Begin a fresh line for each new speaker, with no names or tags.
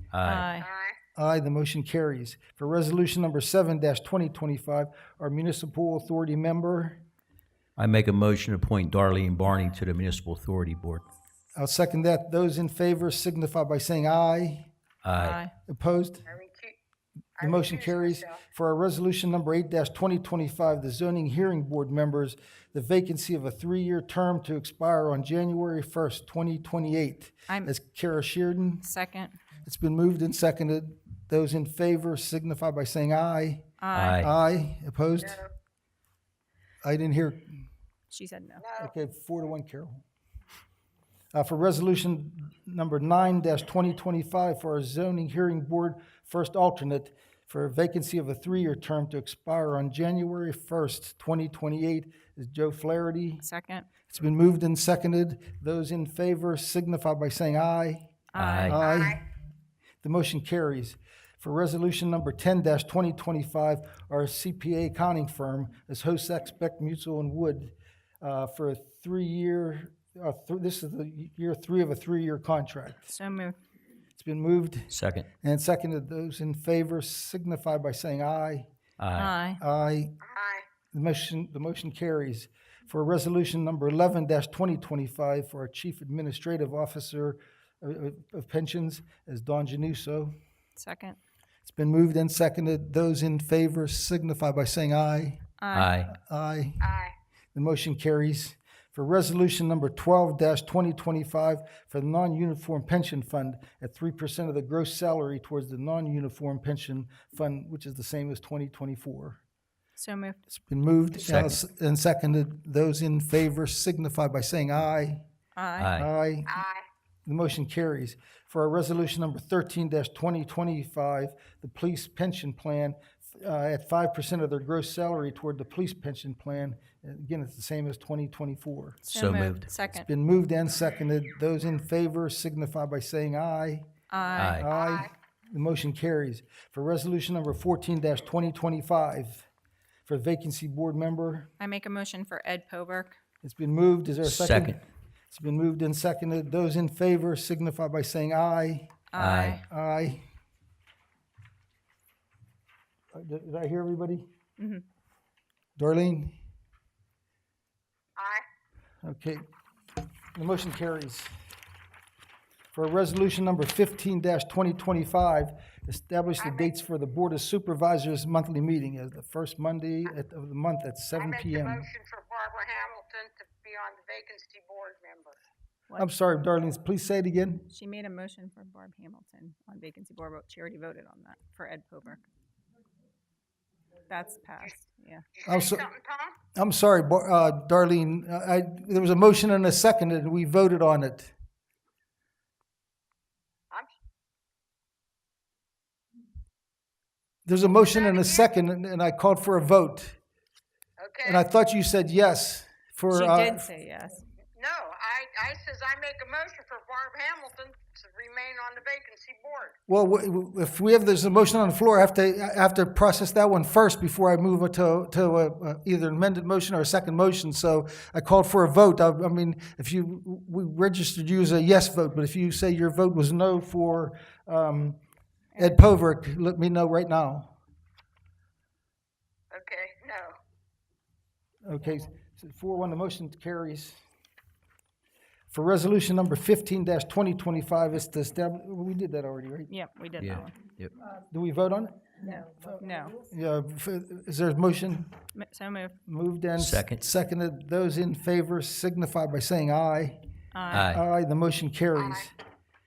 Aye.
Aye, the motion carries. For resolution number seven twenty twenty-five, our municipal authority member,
I make a motion to appoint Darlene Barney to the Municipal Authority Board.
I'll second that. Those in favor signify by saying aye.
Aye.
Opposed? The motion carries. For our resolution number eight twenty twenty-five, the zoning hearing board members, the vacancy of a three-year term to expire on January first, twenty twenty-eight.
I'm-
That's Kara Sheardon.
Second.
It's been moved and seconded. Those in favor signify by saying aye.
Aye.
Aye. Opposed? I didn't hear.
She said no.
Okay, four to one, Carol. Uh, for resolution number nine twenty twenty-five for our zoning hearing board first alternate for a vacancy of a three-year term to expire on January first, twenty twenty-eight is Joe Flaherty.
Second.
It's been moved and seconded. Those in favor signify by saying aye.
Aye.
Aye. The motion carries. For resolution number ten twenty twenty-five, our CPA accounting firm is Hosex Beck Mutual and Wood uh, for a three-year, uh, th- this is the year three of a three-year contract.
So moved.
It's been moved
Second.
and seconded. Those in favor signify by saying aye.
Aye.
Aye.
Aye. The motion, the motion carries. For resolution number eleven twenty twenty-five for our Chief Administrative Officer uh, uh, of Pensions is Don Januso.
Second.
It's been moved and seconded. Those in favor signify by saying aye.
Aye.
Aye. Aye. The motion carries. For resolution number twelve twenty twenty-five for the non-uniform pension fund at three percent of the gross salary towards the non-uniform pension fund, which is the same as twenty twenty-four.
So moved.
It's been moved and s- and seconded. Those in favor signify by saying aye.
Aye.
Aye.
Aye. The motion carries. For our resolution number thirteen twenty twenty-five, the police pension plan, uh, at five percent of their gross salary toward the police pension plan. And Again, it's the same as twenty twenty-four.
So moved.
Second.
Been moved and seconded. Those in favor signify by saying aye.
Aye.
Aye.
Aye. The motion carries. For resolution number fourteen twenty twenty-five, for vacancy board member,
I make a motion for Ed Poberk.
it's been moved. Is there a
Second.
It's been moved and seconded. Those in favor signify by saying aye.
Aye.
Aye. Uh, Did did I hear everybody?
Mm-hmm.
Darlene? Aye. Okay, the motion carries. For Resolution Number fifteen twenty twenty-five, establish the dates for the Board of Supervisors' monthly meeting as the first Monday at- of the month at
I
seven
make
P
a
M.
motion for Barbara Hamilton to be on the vacancy board member.
I'm sorry, Darlene, please say it again.
She made a motion for Barb Hamilton on vacancy board, but she already voted on that for Ed Poberk. That's passed, yeah.
I'm
Say
Oh, so-
something, Tom?
I'm sorry, Bar- uh, Darlene, I, I- there was a motion and a second, and we voted on it.
I'm,
There's a motion and a second, and- and I called for a vote.
okay,
And I thought you said yes for.
She
uh,
did say yes.
no, I, I says I make a motion for Barb Hamilton to remain on the vacancy board.
Well, w- w- if we have, there's a motion on the floor, I have to, I have to process that one first before I move it to, to uh, uh, either an amended motion or a second motion. So I called for a vote. I I mean, if you, we registered you as a yes vote, but if you say your vote was no for um, Ed Poverk, let me know right now.
Okay, no.
Okay, so four one, the motion carries. For resolution number fifteen twenty twenty-five, it's to establish, we did that already, right?
Yep, we did
Yeah.
that one.
Yep.
Do we vote on it?
No,
Yeah, f- is there a motion
M- so moved.
moved and?
Second.
Seconded, those in favor signify by saying aye.
Aye.
Aye, the motion carries.